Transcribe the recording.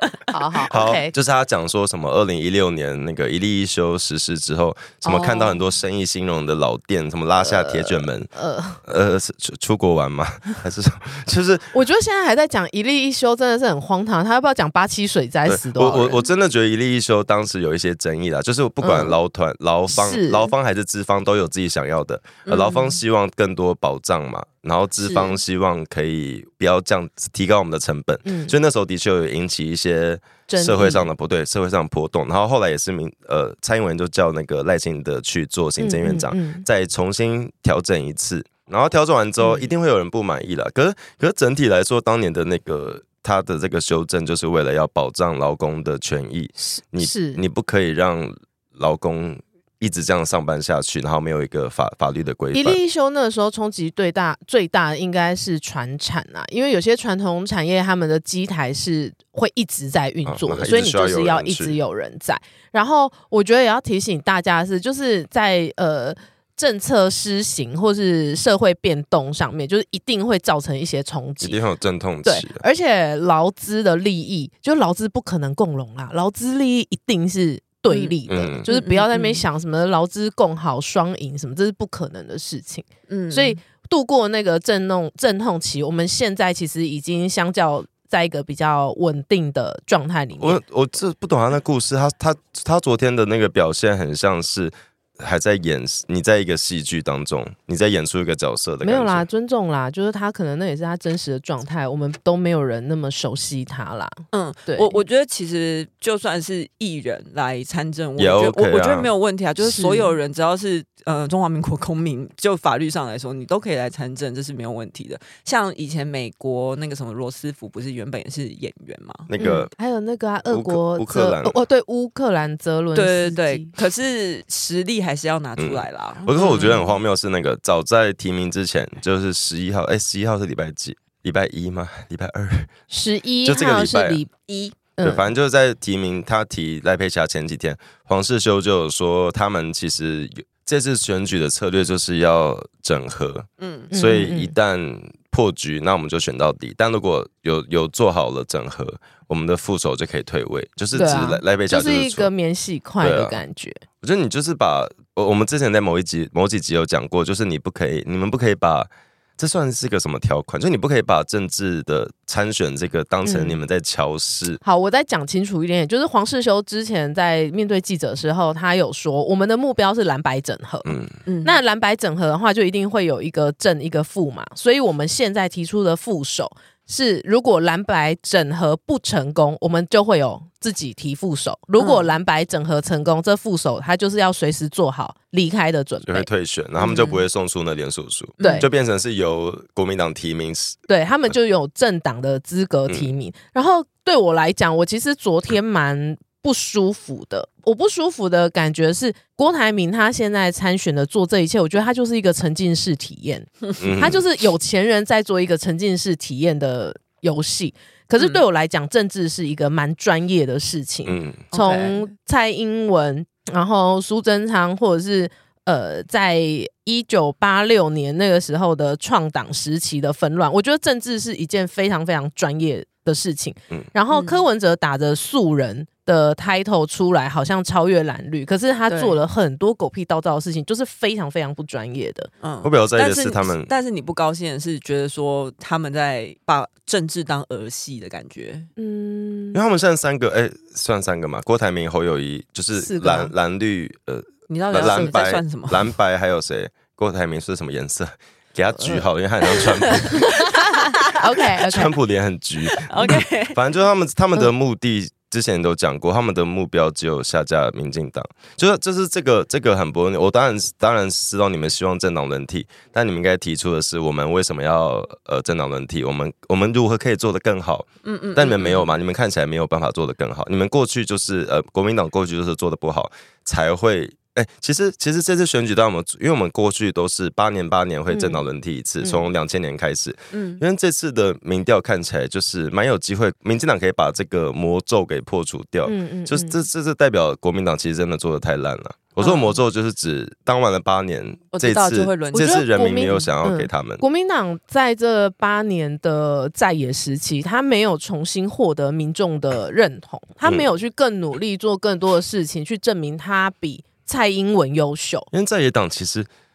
好好 好 OK，就是他讲说什么二零一六年那个一例一休实施之后，什么哦看到很多生意兴隆的老店，什么拉下铁卷门，呃，呃，是出出国 玩吗？还是什么？就是我觉得现在还在讲一例一休，真的是很荒唐。他要不要讲八七水灾对死多我少我人？我真的觉得一例一休当时有一些争议啦，就是不管嗯劳团、劳方是、嗯劳方还是资方都有自己想要的，呃劳、方希望更多保障嘛，然后资方希是望可以不要降，提高我们的成本。嗯所以那时候的确有引起一些争议社会上的不对，社会上的波动。然后后来也是民呃，蔡英文就叫那个赖清德去做行政院长，嗯嗯嗯再重新调整一次。然后调整完之后，嗯一定会有人不满意了。可是可是整体来说，当年的那个他的这个修正，就是为了要保障劳工的权益。你是你不可以让劳工一直这样上班下去，然后没有一个法法律的规一范。例一休那个时候冲击最大最大的应该是船产啊，因为有些传统产业他们的机台是会一直在运作嗯的，那所以你就一直需要是有要人一直去有人在。然后我觉得也要提醒大家的是，就是在呃。政策施行或是社会变动上面，就是一定会造成一些冲一击。定会有阵痛期对，的，而且劳资的利益，就劳资不可能共荣啦，劳资利益一定是对立的，嗯嗯就是不要嗯在那嗯嗯边想什么劳资共好、双赢什么，这是不可能的事情。嗯所以度过那个阵痛阵痛期，我们现在其实已经相较在一个比较稳定的状态里面我。我这不懂他那故事，他他他昨天的那个表现很像是还在演你在一个戏剧当中，你在演出一个角色的感觉没有啦，，尊重啦，就是他可能那也是他真实的状态，我们都没有人那么熟悉他啦。嗯，对我我觉得其实就算是艺人来参政，我也觉得、 OK 啊我我觉得没有问题啊，就是是所有人只要是呃中华民国公民，就法律上来说，你都可以来参政，这是没有问题的。像以前美国那个什么罗斯福，不是原本也是演员吗？那个嗯、还有那个啊，俄乌克国乌克泽兰哦，对，乌克兰泽伦对对斯基，对，可是实力还是要拿出来啦。嗯我说我觉得很荒谬是那个早在提名之前，就是十一号，哎，十一号是礼拜几？礼拜一吗？礼拜二？十一就这个号礼拜啊是礼一，对，嗯，反正就是在提名他提赖佩霞前几天，黄世修就有说他们其实有这次选举的策略就是要整合，嗯嗯所以一旦破局，那我们就选到底。但如果有有做好了整合，我们的副手就可以退位，就是指对啊赖赖贝就乔是一出个。免洗块对的啊感觉。我觉得你就是把我我们之前在某一集某几集有讲过，就是你不可以，你们不可以把这算是个什么条款？就你不可以把政治的参选这个当成嗯你们在乔事。好，我再讲清楚一点，就是黄世修之前在面对记者的时候，他有说我们的目标是蓝白整合。嗯，嗯那蓝白整合的话，就一定会有一个正一个负嘛，所以我们现在提出的副手是，如果蓝白整合不成功，我们就会有自己提副手；如果嗯蓝白整合成功，这副手他就是要随时做好离开的准就会备。退选，然后他们就不会送出那联署书，嗯对就变成是由国民党提 名时对他们就有政党的资嗯格提名。然后对我来讲，我其实昨天蛮不舒服的。我不舒服的感觉是，郭台铭他现在参选的做这一切，我觉得他就是一个沉浸式体验，嗯他就是有钱人在做一个沉浸式体验的游戏。可是对我来讲，政治是一个蛮专业的事情。嗯，从蔡英文，然后苏贞昌，或者是呃，在一九八六年那个时候的创党时期的纷乱，我觉得政治是一件非常非常专业的事情。嗯然后嗯柯文哲打着素人的 title 出来，好像超越蓝绿，可是他对做了很多狗屁叨叨的事情，就是非常非常不专业的。嗯我比较在意但的是是他们但是你不高兴的是觉得说他们在把政治当儿戏的感觉，嗯因 为，他们现在三个，哎、算三个嘛，郭台铭、侯友谊，就是四啊个吗蓝蓝绿，呃，你到底要蓝蓝哦在在白算什么？蓝白还有谁？郭台铭是什么颜色？ 给他橘好了，因为他很像川 普， OK 川 OK，普脸很橘。 OK， 嗯反正就是他们他们的目的，之前都讲过，他们的目标只有下架民进党，就是就是这个这个很不容易。我当然当然知道你们希望政党轮替，但你们应该提出的是，我们为什么要呃政党轮替？我们我们如何可以做得更好？嗯嗯，但你们没有嘛？你们看起来没有办法做得更好。你们过去就是呃，国民党过去就是做得不好，才会。哎、其实其实这次选举，当然我们因为我们过去都是八年八年会政党轮替一次，嗯从两千年开始，嗯，因为这次的民调看起来就是蛮有机会，民进党可以把这个魔咒给破除掉。嗯嗯就是嗯这这是代表国民党其实真的做的太烂了。我说魔咒就是指当完了八年，我这知道次就会轮这哦我觉次得人民国民没有想要嗯给他们。国民党在这八年的在野时期，他没有重新获得民众的认同，他没有去更努力做更多的事情，去证明他比蔡英文优秀。因为在野党其实